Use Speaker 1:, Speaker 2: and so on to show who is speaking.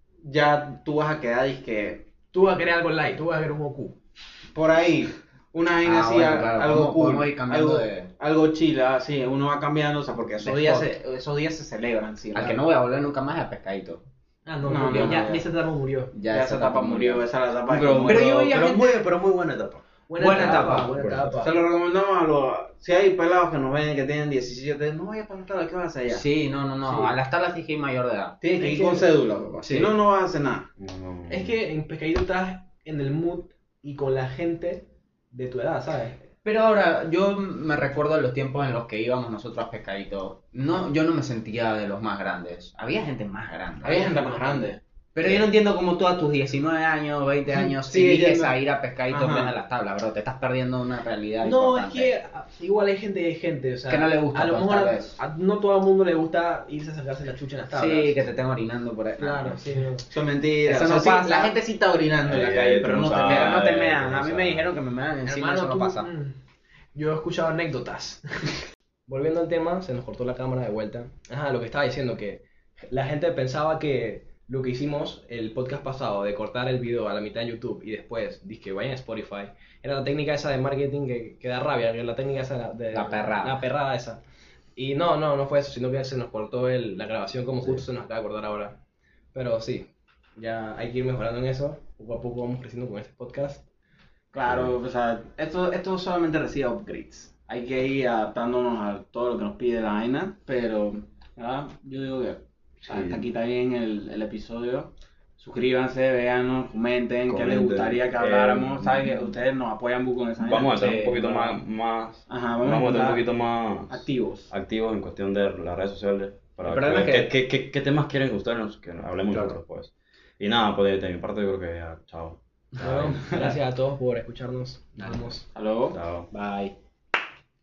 Speaker 1: ya tú vas a quedar y que
Speaker 2: Tú vas a querer algo light, tú vas a querer un Goku.
Speaker 1: por ahí, una vaina
Speaker 3: Ah,
Speaker 1: así,
Speaker 3: bueno,
Speaker 1: a-
Speaker 3: claro,
Speaker 1: algo
Speaker 3: podemos-
Speaker 1: cool,
Speaker 3: podemos ir cambiando
Speaker 1: algo,
Speaker 3: de-
Speaker 1: algo chila, así, uno va cambiando, o sea, porque esos
Speaker 3: De
Speaker 1: días,
Speaker 3: spot.
Speaker 1: se, esos días se celebran, sí.
Speaker 3: Al
Speaker 1: ¿verdad?
Speaker 3: que no voy a volver nunca más es a pescadito.
Speaker 2: Ah, no,
Speaker 1: No,
Speaker 2: porque
Speaker 1: no, no,
Speaker 2: ya,
Speaker 1: ya.
Speaker 2: ya esa etapa murió.
Speaker 1: Ya, esa etapa murió, esa era la etapa de
Speaker 4: Pero,
Speaker 1: como-
Speaker 3: Pero yo veía
Speaker 4: pero
Speaker 3: gente-
Speaker 4: muy, pero muy buena etapa.
Speaker 2: Buena,
Speaker 3: Buena
Speaker 2: etapa,
Speaker 3: etapa.
Speaker 2: buena
Speaker 4: Buena
Speaker 2: etapa.
Speaker 1: Se lo recomendamos a los. Si hay pelados que nos ven que tienen 17, no vayas para la tabla, ¿qué vas a hacer allá?
Speaker 3: Sí, no, no, no.
Speaker 2: Sí.
Speaker 3: A las tablas dije mayor de edad.
Speaker 1: Tienes que
Speaker 2: Es
Speaker 1: ir
Speaker 2: que-
Speaker 1: con cédula, papá.
Speaker 2: Sí.
Speaker 1: Si no, no vas a hacer nada.
Speaker 2: Es que en Pescadito estás en el mood y con la gente de tu edad, ¿sabes?
Speaker 3: Pero ahora, yo me recuerdo los tiempos en los que íbamos nosotros a pescadito. No, yo no me sentía de los más grandes. Había gente más grande.
Speaker 1: Había gente más grande.
Speaker 3: Pero yo no entiendo cómo tú a tus 19 años, 20 años,
Speaker 1: Sí,
Speaker 3: sigues
Speaker 1: yendo.
Speaker 3: a ir a pescadito en
Speaker 1: Ajá.
Speaker 3: vez de las tablas, bro. Te estás perdiendo una realidad
Speaker 2: No, es
Speaker 3: importante.
Speaker 2: que ah, igual hay gente y hay gente, o sea,
Speaker 3: Que no le gusta,
Speaker 2: a lo
Speaker 3: pues,
Speaker 2: mejor
Speaker 3: tal vez.
Speaker 2: a- no todo el mundo le gusta irse a sacarse la chucha en las tablas.
Speaker 3: Sí, que te estén orinando por ahí.
Speaker 2: claro, sí. no.
Speaker 1: Eso es mentira.
Speaker 3: Eso
Speaker 1: O sea,
Speaker 3: no
Speaker 1: sí,
Speaker 3: pasa.
Speaker 1: La gente sí está orinando en la
Speaker 4: Ay,
Speaker 1: calle,
Speaker 4: ay,
Speaker 1: pero
Speaker 4: tú
Speaker 1: no te
Speaker 4: sabes.
Speaker 3: Pero
Speaker 1: vean.
Speaker 3: no te
Speaker 4: Ay,
Speaker 3: mean. A mí
Speaker 4: esa.
Speaker 3: me dijeron que me mean encima, eso no
Speaker 2: tú-
Speaker 3: pasa.
Speaker 2: mm, Yo he escuchado anécdotas. Volviendo al tema, se nos cortó la cámara de vuelta. Ajá, lo que estaba diciendo, que la gente pensaba que lo que hicimos el podcast pasado, de cortar el video a la mitad en YouTube y después, que vayan a Spotify, era la técnica esa de marketing que, que da rabia, que la técnica esa de...
Speaker 3: La perrada.
Speaker 2: La perrada esa. Y no, no, no fue eso, sino que se nos cortó el- la grabación como justo se nos acaba de cortar ahora. Pero sí, ya hay que ir mejorando en eso. Poco a poco vamos creciendo con este podcast.
Speaker 1: Claro, o sea, esto, esto solamente recibe upgrades. Hay que ir adaptándonos a todo lo que nos pide la vaina, pero ah, yo digo que o sea,
Speaker 4: Sí.
Speaker 1: hasta aquí está bien el, el episodio. Suscríbanse, véanos, comenten, qué les
Speaker 4: Comenten.
Speaker 1: gustaría que
Speaker 4: Eh,
Speaker 1: habláramos. Saben que ustedes nos apoyan mucho con esa vaina.
Speaker 4: Vamos a estar un
Speaker 1: Sí,
Speaker 4: poquito
Speaker 1: ¿verdad?
Speaker 4: más, más,
Speaker 1: Ajá, Ah, vamos,
Speaker 4: vamos a estar
Speaker 1: estar
Speaker 4: un poquito más
Speaker 1: activos.
Speaker 4: activos en cuestión de las redes sociales para
Speaker 3: El
Speaker 4: ver
Speaker 3: problema es
Speaker 4: qué, qué- qué- qué temas quieren que ustedes que hablemos
Speaker 3: Claro.
Speaker 4: nosotros pues. Y nada, pues de mi parte yo creo que ya, chao.
Speaker 2: Bueno, gracias a todos por escucharnos. Nos vemos.
Speaker 1: Hasta luego.
Speaker 4: Chao.
Speaker 3: Bye.